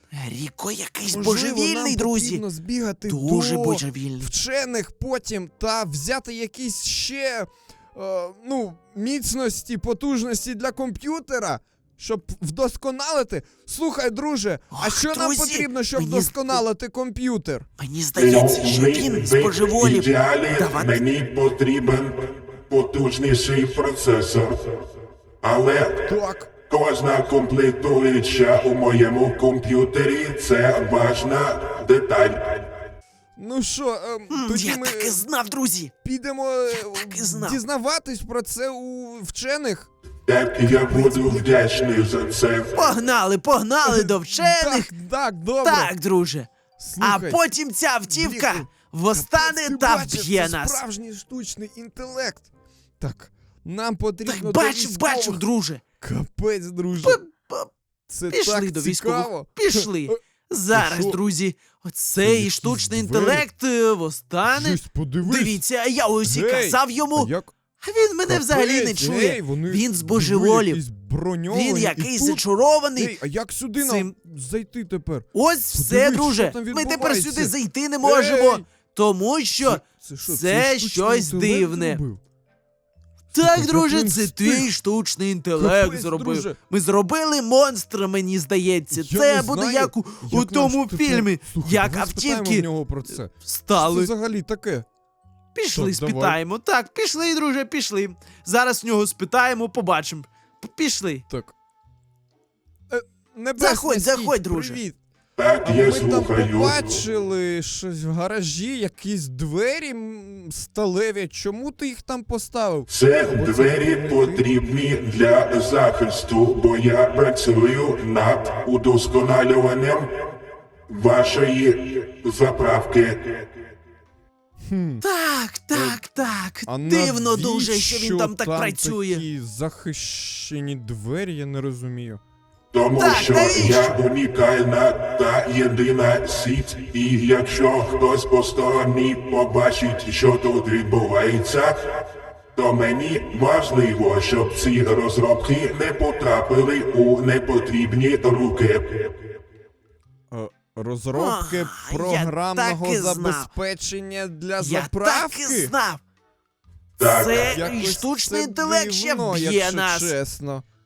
Ріко якийсь можливо, божевільний, нам друзі. потрібно збігати Дуже до божевільний. вчених потім та взяти якісь ще е, ну, міцності, потужності для комп'ютера, щоб вдосконалити. Слухай, друже, а Ох, що нам друзі, потрібно, щоб мені вдосконалити комп'ютер? Мені здається, що він з ідеалі Давати. мені потрібен потужніший процесор. Але Так. Кожна комплектуюча у моєму комп'ютері це важна деталь. Ну що, е, М, тоді Я ми так і знав, друзі. підемо е, так і знав. дізнаватись про це у вчених. Так я буду вдячний за це. Погнали, погнали до вчених. Так, так, добре. Так, друже. Слухай, А потім ця автівка Бліку, востане капець, та бачиш, вб'є це нас. Справжній штучний інтелект. Так, нам потрібно Так до бачу, військових. бачу, друже. Капець, друже. Це Пішли так до цікаво. Пішли. Е, Зараз, що? друзі, оцей якісь штучний двері. інтелект е, подивись. Дивіться, я ось і Гей, казав йому, А як? а він мене взагалі не Капець, чує. ей, вони Він з диви, якісь броньовані, Він і якийсь тут- зачарований. Ей, а як сюди цим- нам зайти тепер? Ось все, Подивись, друже. що там Ми тепер відбувається. сюди зайти не можемо. Ей! Тому що. Це, що, це штучний щось інтелект дивне. зробив? Так, друже, це твій штучний інтелект Капець, зробив. друже. Ми зробили монстра, мені здається. Я це не буде знаю, як у, у як тому нам тепер- фільмі, Слухай, як давай спитаємо в автівки нього про це. Що це стали. взагалі таке? Пішли, Так, давай. спитаємо. Так, пішли, друже, пішли. Зараз в нього спитаємо, побачимо. П- Пішли. Так. Е, Заходь, заходь, друже. Привіт. Так, А я ми там побачили щось в гаражі, якісь двері сталеві. Чому ти їх там поставив? Це двері потрібні для захисту, бо я працюю над удосконалюванням вашої заправки. Так, так, так. А Дивно дуже, що він там так там працює. Такі захищені двері, я не розумію. Тому Так, що навіщо? я унікальна та єдина сіть, і якщо хтось посторонній побачить, що тут відбувається, то мені важливо, щоб ці розробки не потрапили у непотрібні руки. Е, Розробки я програмного так і знав. забезпечення для Я заправки. так і знав. Так. Це Якось штучний інтелект ще вб'є нас. чесно.